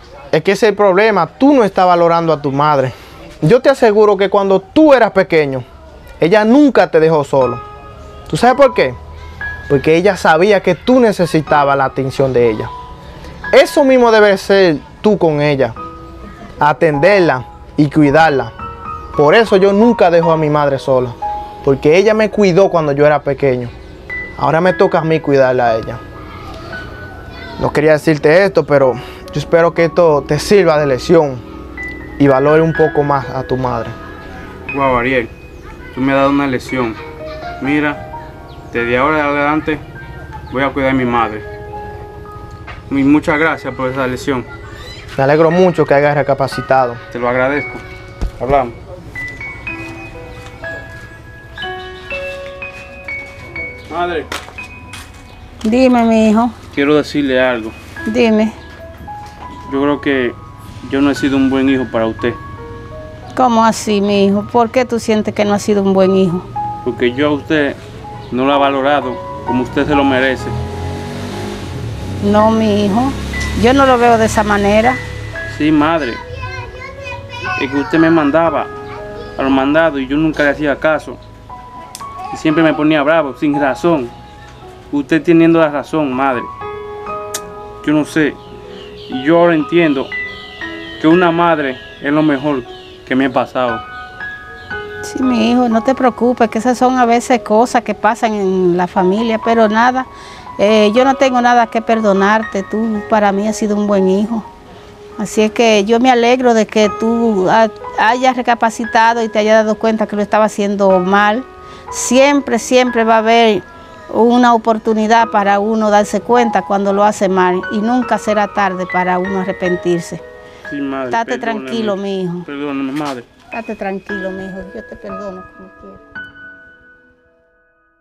Es que ese es el problema. Tú no estás valorando a tu madre. Yo te aseguro que cuando tú eras pequeño, ella nunca te dejó solo. ¿Tú sabes por qué? Porque ella sabía que tú necesitabas la atención de ella. Eso mismo debe ser tú con ella. Atenderla y cuidarla. Por eso yo nunca dejo a mi madre sola. Porque ella me cuidó cuando yo era pequeño. Ahora me toca a mí cuidarla a ella. No quería decirte esto, pero yo espero que esto te sirva de lección y valore un poco más a tu madre. Wow, Ariel, tú me has dado una lección. Mira, desde ahora en adelante voy a cuidar a mi madre. Y muchas gracias por esa lección. Me alegro mucho que hayas recapacitado. Te lo agradezco. Hablamos. Madre, Dime, mi hijo, quiero decirle algo. dime, Yo creo que yo no he sido un buen hijo para usted. ¿cómo así, mi hijo? ¿Por qué tú sientes que no has sido un buen hijo? Porque yo a usted no lo ha valorado como usted se lo merece. No, mi hijo, yo no lo veo de esa manera. Sí, madre. Es que usted me mandaba a los mandados y yo nunca le hacía caso. Y siempre me ponía bravo, sin razón. Usted teniendo la razón, madre. Yo no sé. Y yo ahora entiendo que una madre es lo mejor que me ha pasado. Sí, mi hijo, no te preocupes, que esas son a veces cosas que pasan en la familia, pero nada, eh, yo no tengo nada que perdonarte, tú para mí has sido un buen hijo. Así es que yo me alegro de que tú ha- hayas recapacitado y te hayas dado cuenta que lo estaba haciendo mal. Siempre, siempre va a haber una oportunidad para uno darse cuenta cuando lo hace mal y nunca será tarde para uno arrepentirse. Sí, madre. Estate tranquilo, mi hijo. Perdóneme, madre. Estate tranquilo, mi hijo, yo te perdono como quieras.